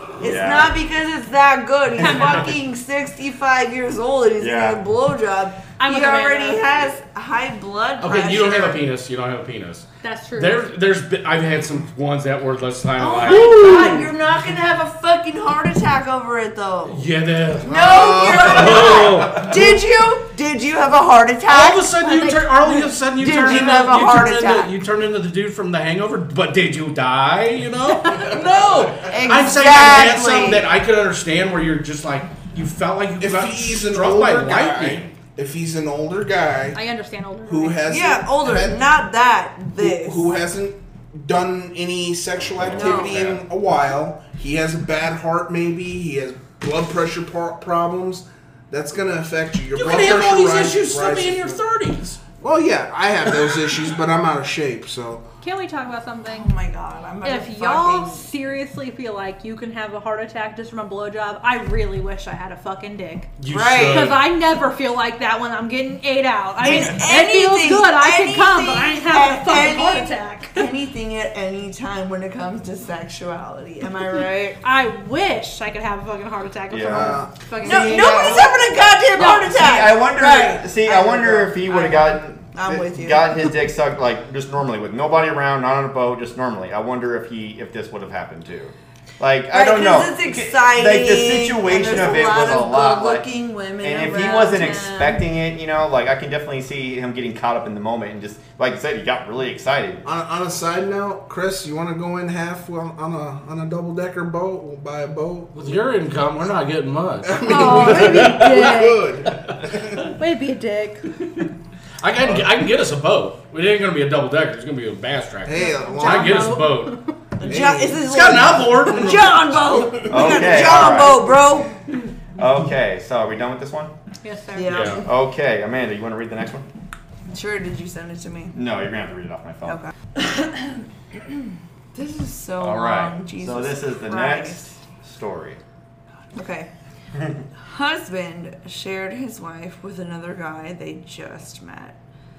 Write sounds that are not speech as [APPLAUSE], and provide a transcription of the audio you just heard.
It's Yeah. not because it's that good. He's fucking 65 years old and he's Yeah. getting a blowjob. I'm he with Amanda. already has high blood pressure. Okay, you don't have a penis. You don't have a penis. That's true. There, there's. Been, I've had some ones that were less than Oh my like. god, you're not gonna have a fucking heart attack over it though. Yeah. the- No, Oh. you're not. [LAUGHS] Did you? Did you have a heart attack? All of a sudden you turn. All of a sudden you Did turn you into have a you heart turn attack? into you turn into the dude from The Hangover. But did you die? [LAUGHS] You know? no. I'm saying that's something that I could understand where you're just like you felt like you got if he's an struck by older guy, lightning. if he's an older guy I understand older. who women. has Yeah, older, had- not that. who, This. who hasn't done any sexual activity in a while. He has a bad heart, maybe. He has blood pressure par- problems. That's going to affect you. Your You blood can have all pressure these rise- issues rises. something in your thirties. Well, yeah, I have those issues, but I'm out of shape, so. Can we talk about something? Oh my god, I'm gonna If y'all fucking- seriously feel like you can have a heart attack just from a blowjob, I really wish I had a fucking dick. You Right. should. Because I never feel like that when I'm getting ate out. I mean, It's it feels anything- good. I can come, but I ain't anything having a at fucking any- heart attack. [LAUGHS] anything at any time when it comes to sexuality. Am I [LAUGHS] right? I wish I could have a fucking heart attack. Yeah. Uh, With fucking no, See, nobody's now- having a goddamn heart See, attack. I wonder. Right. See, I, I wonder agree. if he would I have gotten. I'm with you. Gotten his dick sucked like just normally with nobody around, not on a boat, just normally. I wonder if he if this would have happened too. Like I Right, 'cause don't know. it's exciting, Like the and situation there's of a it lot was a of lot. Like, good-looking women and if he around wasn't him. expecting it, you know, like I can definitely see him getting caught up in the moment and just like I said, he got really excited. On, on a side note, Chris, you want to go in half on, on a on a double decker boat? We'll buy a boat. [LAUGHS] With your income, we're not getting much. I Way to be a dick. can, I can get us a boat. It ain't gonna be a double decker. It's gonna be a bass tractor. Hey, a I can long get us a boat. John, is this It's got an outboard. A John boat. We got Okay, a John all boat, bro. bro. Okay, so are we done with this one? Yes, sir. Yeah. Okay, Amanda, you want to read the next one? Sure, did you send it to me? No, you're gonna have to read it off my phone. Okay. [COUGHS] This is so All right. long. Jesus so this is the Christ. next story. Okay. husband shared his wife with another guy they just met.